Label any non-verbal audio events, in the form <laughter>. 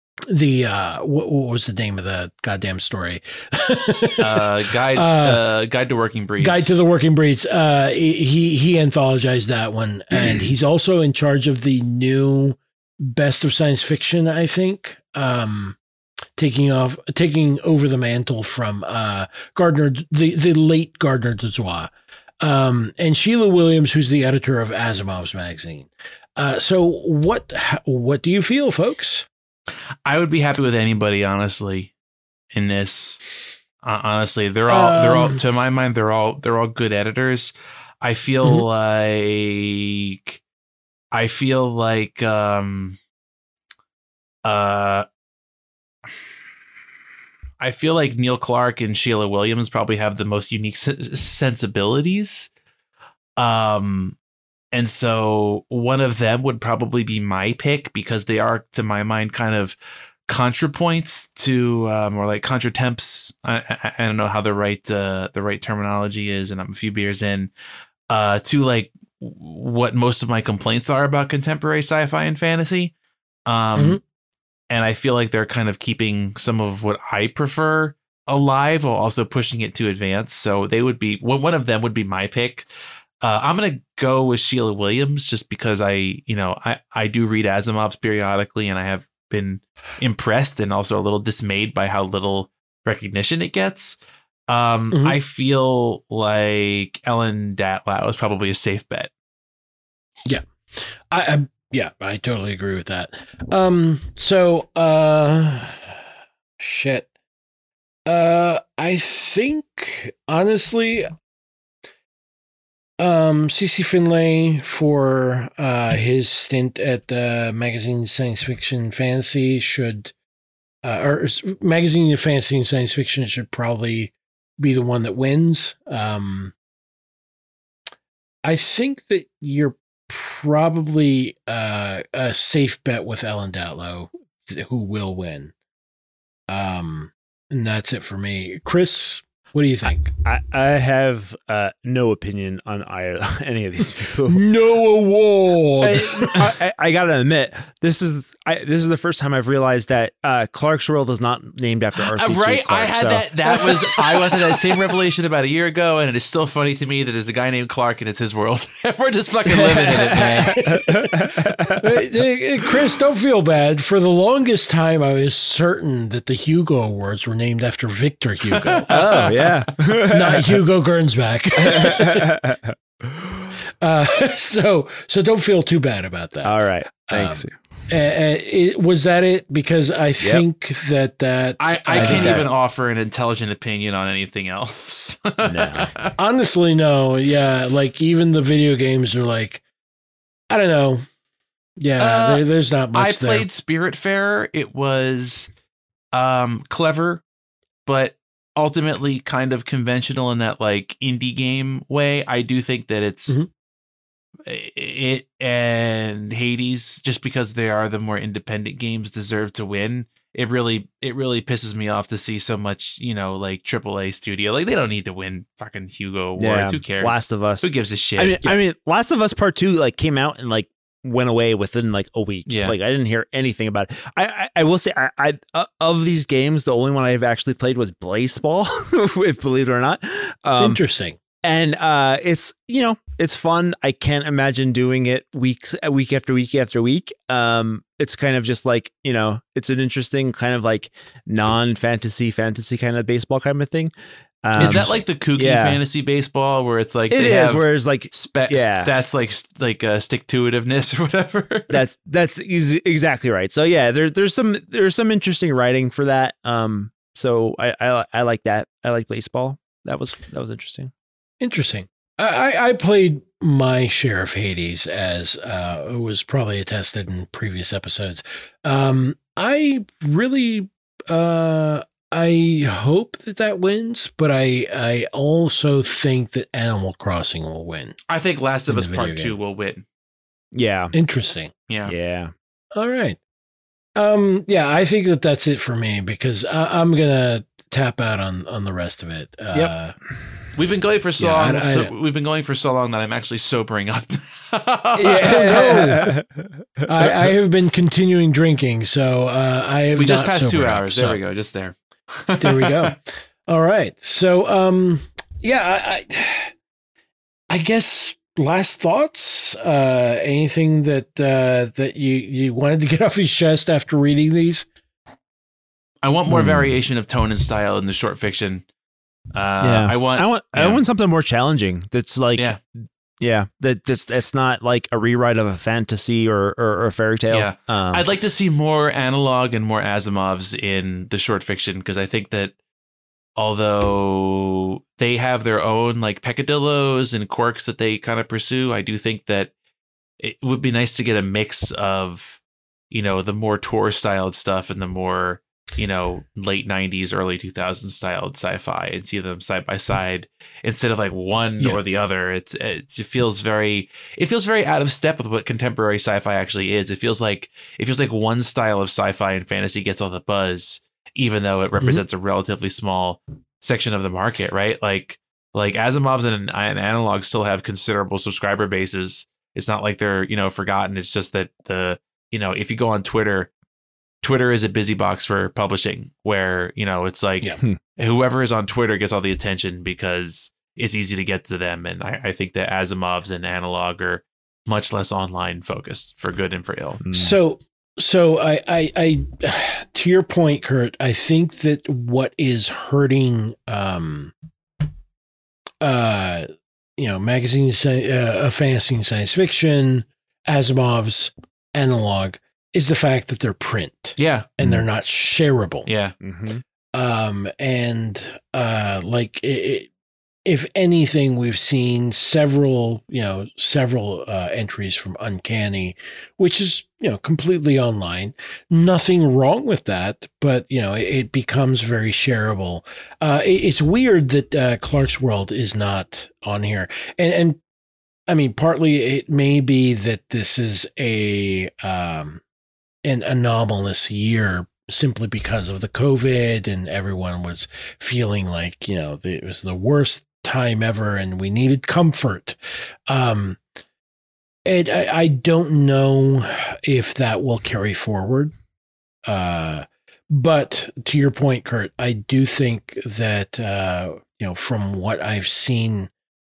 the uh what, what was the name of the goddamn story? Uh, <laughs> guide. Uh, Uh, guide to working breeds. Guide to the Working Breeds. Uh, he he anthologized that one, and <clears throat> he's also in charge of the new best of science fiction. I think. Um, taking off, taking over the mantle from uh Gardner, the the late Gardner Dozois, um, and Sheila Williams, who's the editor of Asimov's magazine. Uh, so what what do you feel, folks? I would be happy with anybody, honestly, in this. Uh, honestly, they're all they're all Um, to my mind they're all they're all good editors. I feel Mhm. like I feel like um uh I feel like Neil Clarke and Sheila Williams probably have the most unique sen- sensibilities. Um and so one of them would probably be my pick because they are to my mind kind of contrapoints to um, or like contratemps. I, I, I don't know how the right uh, the right terminology is, and I'm a few beers in uh, to like what most of my complaints are about contemporary sci-fi and fantasy. Um, Mhm. And I feel like they're kind of keeping some of what I prefer alive while also pushing it to advance. So they would be one one of them would be my pick. Uh, I'm gonna go with Sheila Williams just because I, you know, I I do read Asimov's periodically, and I have been impressed and also a little dismayed by how little recognition it gets. Um, Mhm. I feel like Ellen Datlow is probably a safe bet. Yeah. I, I yeah, I totally agree with that. Um, so uh, shit. Uh, I think honestly, um, CC Finlay for uh his stint at uh, magazine Science Fiction Fantasy should, uh, or magazine of Fantasy and Science Fiction should probably be the one that wins. Um, I think that you're probably uh, a safe bet with Ellen Datlow who will win. Um, and that's it for me. Chris, what do you think? I, I have uh, no opinion on either, <laughs> any of these people. no award. I, I, I gotta admit, this is I, this is the first time I've realized that uh, Clarkesworld is not named after Arthur Uh, right, Clarke. I had so- that. That was <laughs> I went through that same revelation about a year ago, and it is still funny to me that there's a guy named Clark and it's his world. <laughs> We're just fucking living in it, man. Hey, hey, Chris, don't feel bad. For the longest time, I was certain that the Hugo Awards were named after Victor Hugo, oh yeah. <laughs> not Hugo Gernsback. <laughs> uh, so, so don't feel too bad about that. All right. Thanks. Uh, it, was that it? Because I think that that I, I uh, can't that- even offer an intelligent opinion on anything else. <laughs> No. honestly no. Yeah, like even the video games are like, I don't know. Yeah, Uh, there, there's not much I there. played Spiritfarer. It was um clever, but ultimately kind of conventional in that like indie game way. I do think that it's Mhm. it and Hades just because they are the more independent games deserve to win. It really it really pisses me off to see so much, you know, like AAA studio. Like they don't need to win fucking Hugo awards. Yeah. Who cares? Last of Us. Who gives a shit? I mean, I mean, Last of Us Part Two like came out and like went away within like a week. Yeah. like I didn't hear anything about it. I I, I will say, I, I uh, of these games, the only one I've actually played was Blaseball, <laughs> if believe it or not. Um, Interesting. and uh, it's you know it's fun. I can't imagine doing it weeks, uh, week after week after week. Um, it's kind of just like you know, it's an interesting kind of like non-fantasy fantasy kind of baseball kind of thing. Um, is that like the kooky yeah. fantasy baseball where it's like it they is? have- Whereas like spa- Yeah. stats like like uh, stick to itiveness <laughs> or whatever. that's that's easy, exactly right. So yeah, there's there's some there's some interesting writing for that. Um, so I I, I like that. I like baseball. That was that was interesting. Interesting. I, I I played my share of Hades, as uh, was probably attested in previous episodes. Um, I really, uh, I hope that that wins, but I, I also think that Animal Crossing will win. I think Last of Us Part video Two will win. Yeah, Interesting. Yeah. yeah. All right. Um, yeah, I think that that's it for me because I, I'm gonna tap out on on the rest of it. Uh, We've been going for so Yeah, long. I- so, we've been going for so long that I'm actually sobering up. <laughs> Yeah. <laughs> <laughs> I, I have been continuing drinking, so uh, I have. we just not passed two sobered up, hours. so- There we go. Just there. There we go. <laughs> All right. So, um, yeah, I, I, I guess last thoughts. Uh, anything that uh, that you you wanted to get <laughs> off your chest after reading these? I want more Hmm. variation of tone and style in the short fiction. Uh, Yeah. I want. I want I want something more challenging. That's like Yeah. Yeah. That that's that's not like a rewrite of a fantasy or or, or a fairy tale. Yeah. Um, I'd like to see more analog and more Asimovs in the short fiction because I think that although they have their own like peccadillos and quirks that they kind of pursue, I do think that it would be nice to get a mix of, you know, the more Tor styled stuff and the more, you know, late 90s, early 2000s styled sci fi and see them side by side instead of like one Yeah. or the other. It's, it feels very, it feels very out of step with what contemporary sci-fi actually is. It feels like it feels like one style of sci-fi and fantasy gets all the buzz, even though it mm-hmm. represents a relatively small section of the market, right? Like like Asimov's and, and Analog still have considerable subscriber bases. It's not like they're you know forgotten. It's just that the you know if you go on Twitter, Twitter is a busy box for publishing, where you know it's like Yeah. whoever is on Twitter gets all the attention because it's easy to get to them. And I, I think that Asimov's and Analog are much less online focused for good and for ill. mm. So, so I, I, I, <sighs> to your point, Kurt, I think that what is hurting, um, uh, you know, magazines sci- uh, fantasy and science fiction, Asimov's analog is the fact that they're print Yeah, and they're not shareable. yeah. Mhm. um and uh like it, it, if anything we've seen several you know several uh entries from uncanny which is you know completely online nothing wrong with that but you know it, it becomes very shareable uh it, it's weird that uh Clarkesworld is not on here and and i mean partly it may be that this is a um an anomalous year simply because of the COVID and everyone was feeling like, you know, it was the worst time ever and we needed comfort. Um, and I, I don't know if that will carry forward. Uh, but to your point, Kurt, I do think that, uh, you know, from what I've seen